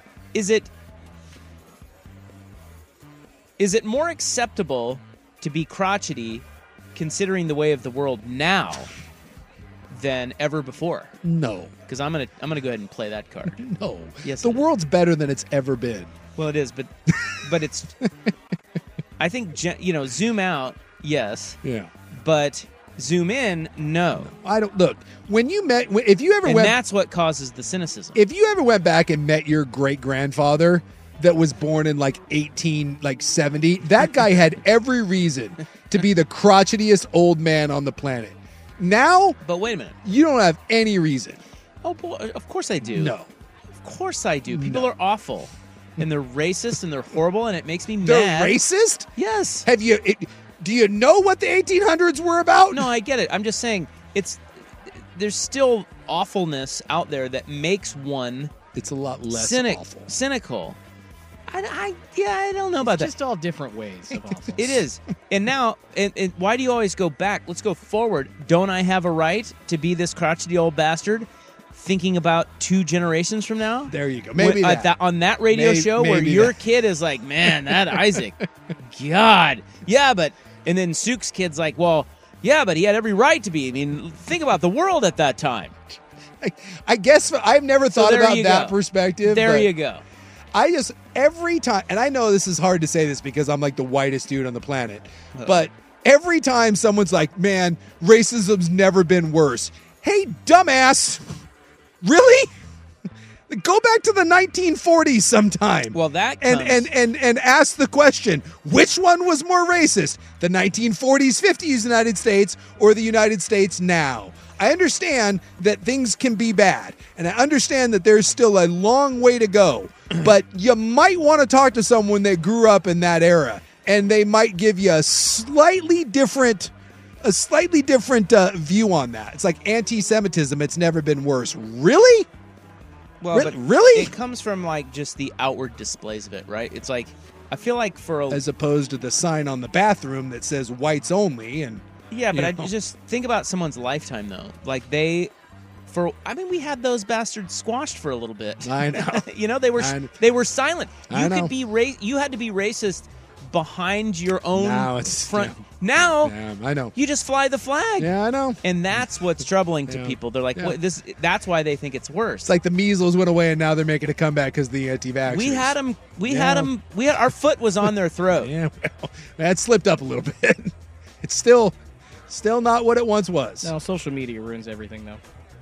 is it is it more acceptable to be crotchety considering the way of the world now than ever before? No. Because I'm gonna I'm gonna go ahead and play that card. No. Yes, the it is. world's better than it's ever been. Well, it is, but but it's I think gen- you know, zoom out, yes. Yeah. But zoom in, no. I don't look when you met when- if you ever And went that's what causes the cynicism. if you ever went back and met your great grandfather that was born in like 18 like 70 that guy had every reason to be the crotchetiest old man on the planet now But wait a minute. you don't have any reason Oh boy, of course I do. No. Of course I do. People are awful. And they're racist and they're horrible and it makes me they're mad. racist Yes. have you it, do you know what the 1800s were about No, I get it. I'm just saying it's there's still awfulness out there that makes one it's a lot less cynic, awful cynical. I, I yeah, I don't know about that. Just all different ways of awful. It is. And now, and, and why do you always go back? Let's go forward. Don't I have a right to be this crotchety old bastard thinking about two generations from now? there you go maybe When- at that. uh, that- on that radio May- show where maybe your that. kid is like, man, that Isaac, God. Yeah, but, and then Sook's kid's like, well, yeah, but he had every right to be. I mean, think about the world at that time. i guess i've never So thought there about you that go. perspective There but- you go. I just every time, and I know this is hard to say this because I'm like the whitest dude on the planet, but every time someone's like, "Man, racism's never been worse." Hey, dumbass, really? Go back to the 1940s sometime. Well, that and comes- and and and ask the question: Which one was more racist, the 1940s, 50s United States, or the United States now? I understand that things can be bad, and I understand that there's still a long way to go. but you might want to talk to someone that grew up in that era, and they might give you a slightly different. A slightly different uh, view on that. It's like anti-Semitism. It's never been worse. Really? Well, Re- but really? It comes from like just the outward displays of it, right? It's like, I feel like for a as opposed to the sign on the bathroom that says whites only and Yeah, but you I know. just think about someone's lifetime though. Like they for I mean we had those bastards squashed for a little bit. I know. you know they were I know. they were silent. You I know. could be ra- you had to be racist behind your own Now it's- front. yeah. Now Yeah, I know. oh, you just fly the flag. Yeah, I know. And that's what's troubling to Yeah. people. They're like Yeah. "What- this that's why they think it's worse. It's like the measles went away and now they're making a comeback because the anti-vaxxers. we had them we had 'em had Yeah. them we had our foot was on their throat. Yeah, well, that slipped up a little bit. It's still, still not what it once was. No, social media ruins everything though.